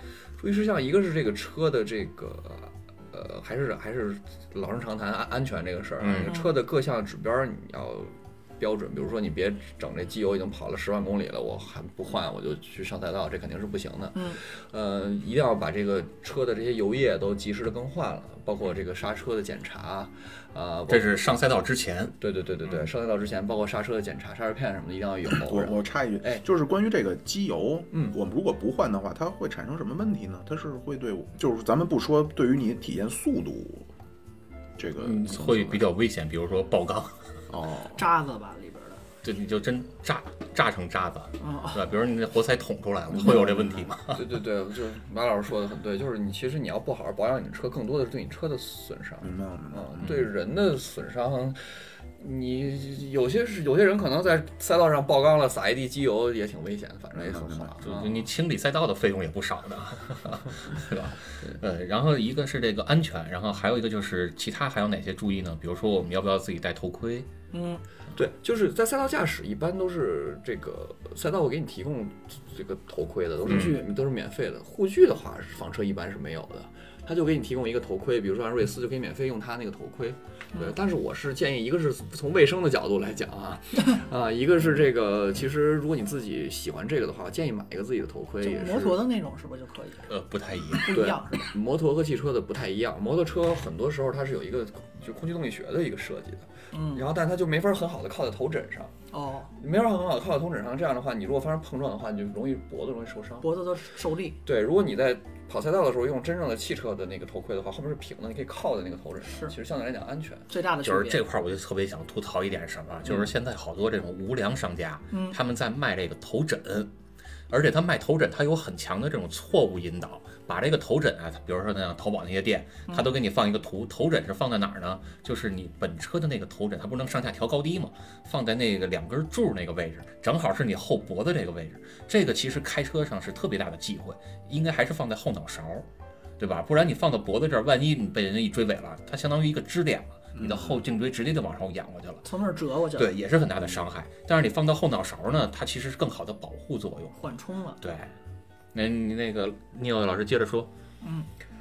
注意事项，一个是这个车的这个，呃，还是还是老生常谈安安全这个事儿啊。嗯这个车的各项指标你要标准，比如说你别整这机油已经跑了十万公里了，我还不换我就去上赛道，这肯定是不行的。嗯，呃，一定要把这个车的这些油液都及时的更换了，包括这个刹车的检查啊、包这是嗯上赛道之前，对对对对对，上赛道之前，包括刹车的检查、刹车片什么的一定要有。我然后我插一句，哎就是关于这个机油，嗯我们如果不换的话，它会产生什么问题呢？它是会对我，就是咱们不说对于你体验速度，这个嗯，会比较危险，比如说爆缸， 哦，渣子吧里边的。就你就真炸炸成渣子，啊，对吧？比如你那活塞捅出来了，会有这问题吗？对对对，就是马老师说的很对，就是你其实你要不好好保养你的车，更多的是对你车的损伤，明白了明白了。嗯，对人的损伤，你有些是有些人可能在赛道上爆缸了，撒一地机油也挺危险的，反正也很滑。就啊就 你清理赛道的费 用也不少呢，对吧？呃，然后一个是这个安全，然后还有一个就是其他还有哪些注意呢？比如说我们要不要自己戴头盔？嗯，对，就是在赛道驾驶一般都是这个赛道会给你提供这个头盔的，都是护具都是免费的。护具的话，房车一般是没有的，他就给你提供一个头盔，比如说像瑞斯就可以免费用他那个头盔。对，但是我是建议，一个是从卫生的角度来讲啊，啊，一个是这个，其实如果你自己喜欢这个的话，建议买一个自己的头盔，就也是摩托的那种是不是就可以？呃，不太一样。不一样是吧？摩托和汽车的不太一样，摩托车很多时候它是有一个就空气动力学的一个设计的，嗯，然后但是它就没法很好的靠在头枕上。哦，没法很好地靠在头枕上，这样的话，你如果发生碰撞的话，你就容易脖子容易受伤。脖子都受力。对，如果你在跑赛道的时候用真正的汽车的那个头盔的话，后面是平的，你可以靠在那个头枕是上，其实相对来讲安全。最大的区就是别这块儿，我就特别想吐槽一点什么，就是现在好多这种无良商家，嗯他们在卖这个头枕，而且他卖头枕，他有很强的这种错误引导，把这个头枕啊，比如说像淘宝那些店，嗯他都给你放一个图，头枕是放在哪儿呢？就是你本车的那个头枕，它不能上下调高低嘛，放在那个两根柱那个位置，正好是你后脖子这个位置，这个其实开车上是特别大的忌讳，应该还是放在后脑勺。对吧？不然你放到脖子这儿，万一你被人家一追尾了，它相当于一个支点了，你的后颈椎直接就往上仰过去了，从那儿折过去了，对，也嗯是很大的伤害。但是你放到后脑勺呢，它其实是更好的保护作用。缓冲了。对，那你那个聂老师接着说，